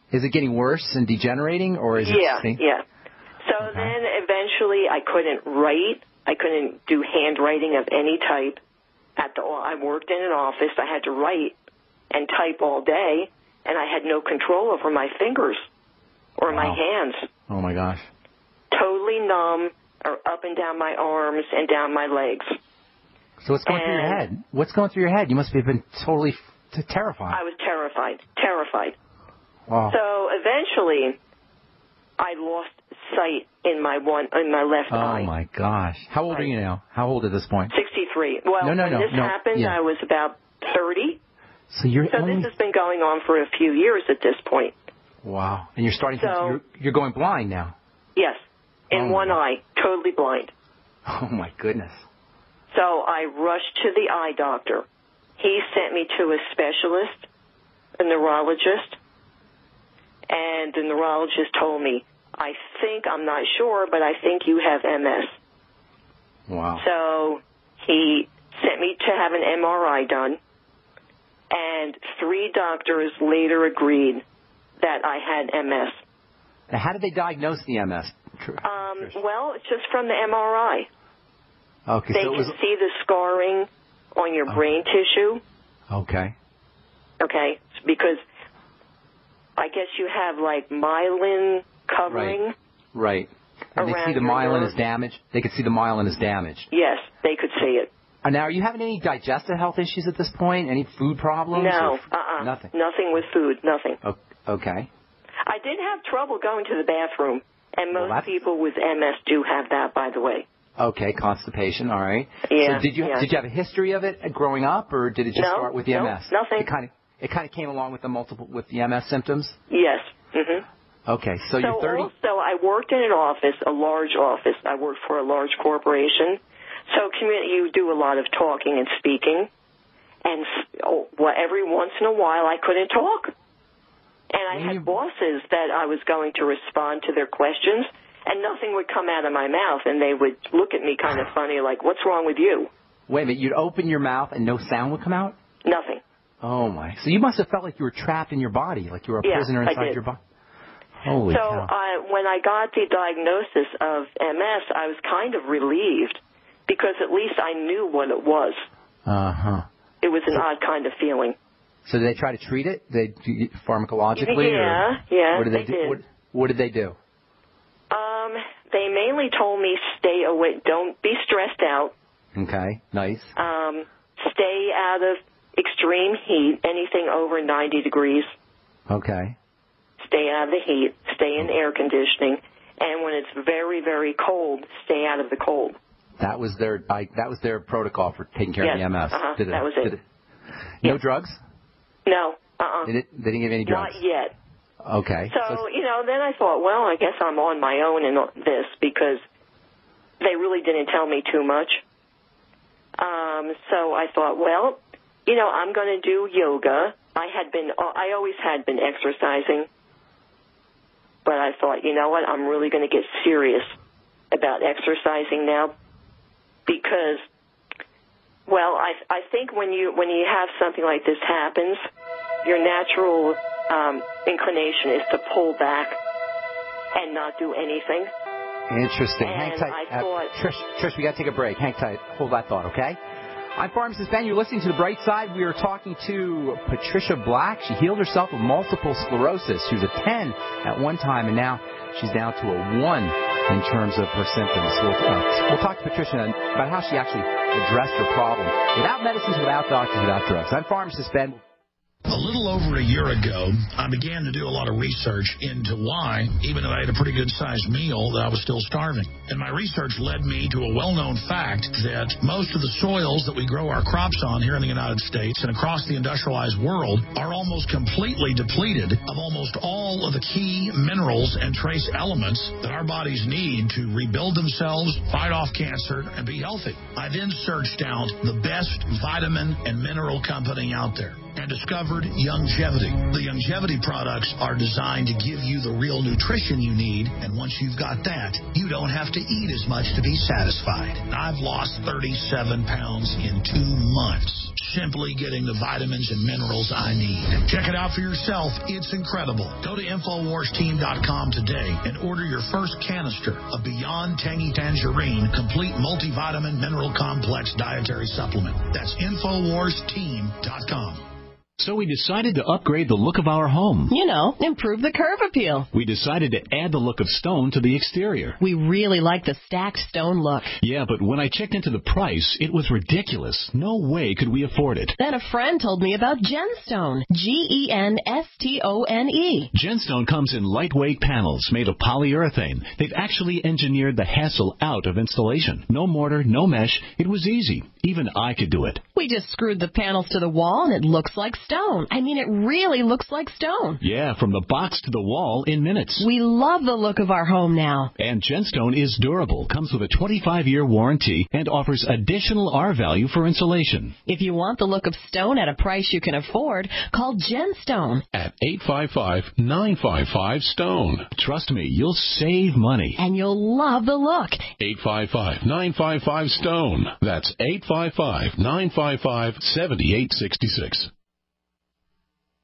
Is it getting worse and degenerating, or is yeah, it? see- yeah. So then eventually I couldn't write. I couldn't do handwriting of any type. At the I worked in an office. I had to write and type all day, and I had no control over my fingers or my hands. Oh my gosh. Totally numb, or up and down my arms and down my legs. So what's going through your head? What's going through your head? You must have been totally t- terrified. I was terrified, terrified. wow. So eventually, I lost sight in my one in my left oh eye. Oh my gosh. How old are you now? How old at this point? 63. Well, No, no, when no, this no, happened, yeah. I was about 30. So you're So only this has been going on for a few years at this point. wow, and you're starting to you're, you're going blind now. Yes, in Oh, one God. eye, totally blind. Oh my goodness. So I rushed to the eye doctor. He sent me to a specialist, a neurologist, and the neurologist told me, I think, I'm not sure, but I think you have MS. Wow. So he sent me to have an MRI done, and three doctors later agreed that I had MS. Now, how did they diagnose the MS? Uh, Um, well, it's just from the MRI. Okay, They so it can was see the scarring on your brain tissue, okay. okay? Because I guess you have like myelin covering. Right. And they see the myelin is damaged. They could see the myelin is damaged. Yes, they could see it. Now, are you having any digestive health issues at this point? Any food problems? No, uh-uh. Nothing. Nothing with food, nothing. Okay. I did have trouble going to the bathroom, and most that's- people with MS do have that, by the way. Okay, constipation. All right. Yeah, So did you yeah. did you have a history of it growing up, or did it just No, start with the no, MS? nothing. It kind of it kind of came along with the multiple with the MS symptoms. Yes. hmm Okay, so, you're 30. also, I worked in an office, a large office. I worked for a large corporation. So, community, you do a lot of talking and speaking. And oh, well, every once in a while, I couldn't talk. And I had bosses that I was going to respond to their questions, and nothing would come out of my mouth, and they would look at me kind of funny, like, "What's wrong with you?" Wait a minute, you'd open your mouth and no sound would come out? Nothing. Oh my! So you must have felt like you were trapped in your body, like you were a Yeah, prisoner inside your body. Holy so cow! I, when I got the diagnosis of MS, I was kind of relieved because at least I knew what it was. Uh huh. It was an odd kind of feeling. So did they try to treat it? They pharmacologically? Yeah, or yeah, What did they, they do? did. What, what did they do? Um, they mainly told me stay away, don't be stressed out, Okay, nice. um, stay out of extreme heat, anything over 90 degrees, Okay. stay out of the heat, stay in air conditioning, and when it's very, very cold, stay out of the cold. That was their I, that was their protocol for taking care Yes, of the MS. uh-huh, Did that was it. did No Yeah. drugs? No, uh-uh, They didn't, they didn't give any drugs. not yet. Okay. So, you know, then I thought, well, I guess I'm on my own in this because they really didn't tell me too much. Um, so I thought, well, you know, I'm going to do yoga. I had been, I always had been exercising, but I thought, you know what, I'm really going to get serious about exercising now because, well, I I think when you when you have something like this happens, your natural um, inclination is to pull back and not do anything. Interesting. Hang tight. I Uh, thought- Trish, Trish, we got to take a break. Hang tight. Hold that thought, okay? I'm Pharmacist Ben. You're listening to The Bright Side. We are talking to Patricia Black. She healed herself of multiple sclerosis. She was a 10 at one time, and now she's down to a 1 in terms of her symptoms. We'll, uh, we'll talk to Patricia about how she actually addressed her problem without medicines, without doctors, without drugs. I'm Pharmacist Ben. A little over a year ago, I began to do a lot of research into why, even though I had a pretty good sized meal, that I was still starving. And my research led me to a well known fact that most of the soils that we grow our crops on here in the United States and across the industrialized world are almost completely depleted of almost all of the key minerals and trace elements that our bodies need to rebuild themselves, fight off cancer, and be healthy. I then searched out the best vitamin and mineral company out there and discovered Youngevity. The Youngevity products are designed to give you the real nutrition you need, and once you've got that, you don't have to eat as much to be satisfied. I've lost 37 pounds in two months simply getting the vitamins and minerals I need. Check it out for yourself. It's incredible. Go to InfoWarsTeam.com today and order your first canister of Beyond Tangy Tangerine Complete Multivitamin Mineral Complex Dietary Supplement. That's InfoWarsTeam.com. So we decided to upgrade the look of our home. You know, improve the curb appeal. We decided to add the look of stone to the exterior. We really like the stacked stone look. Yeah, but when I checked into the price, it was ridiculous. No way could we afford it. Then a friend told me about Genstone. G E N S T O N E. Genstone comes in lightweight panels made of polyurethane. They've actually engineered the hassle out of installation. No mortar, no mesh. It was easy. Even I could do it. We just screwed the panels to the wall and it looks like stone. I mean, it really looks like stone. Yeah, from the box to the wall in minutes. We love the look of our home now. And Genstone is durable, comes with a 25 year warranty, and offers additional R value for insulation. If you want the look of stone at a price you can afford, call Genstone. at 855-955-STONE. Trust me, you'll save money. And you'll love the look. 855-955-STONE. That's 855-955-7866.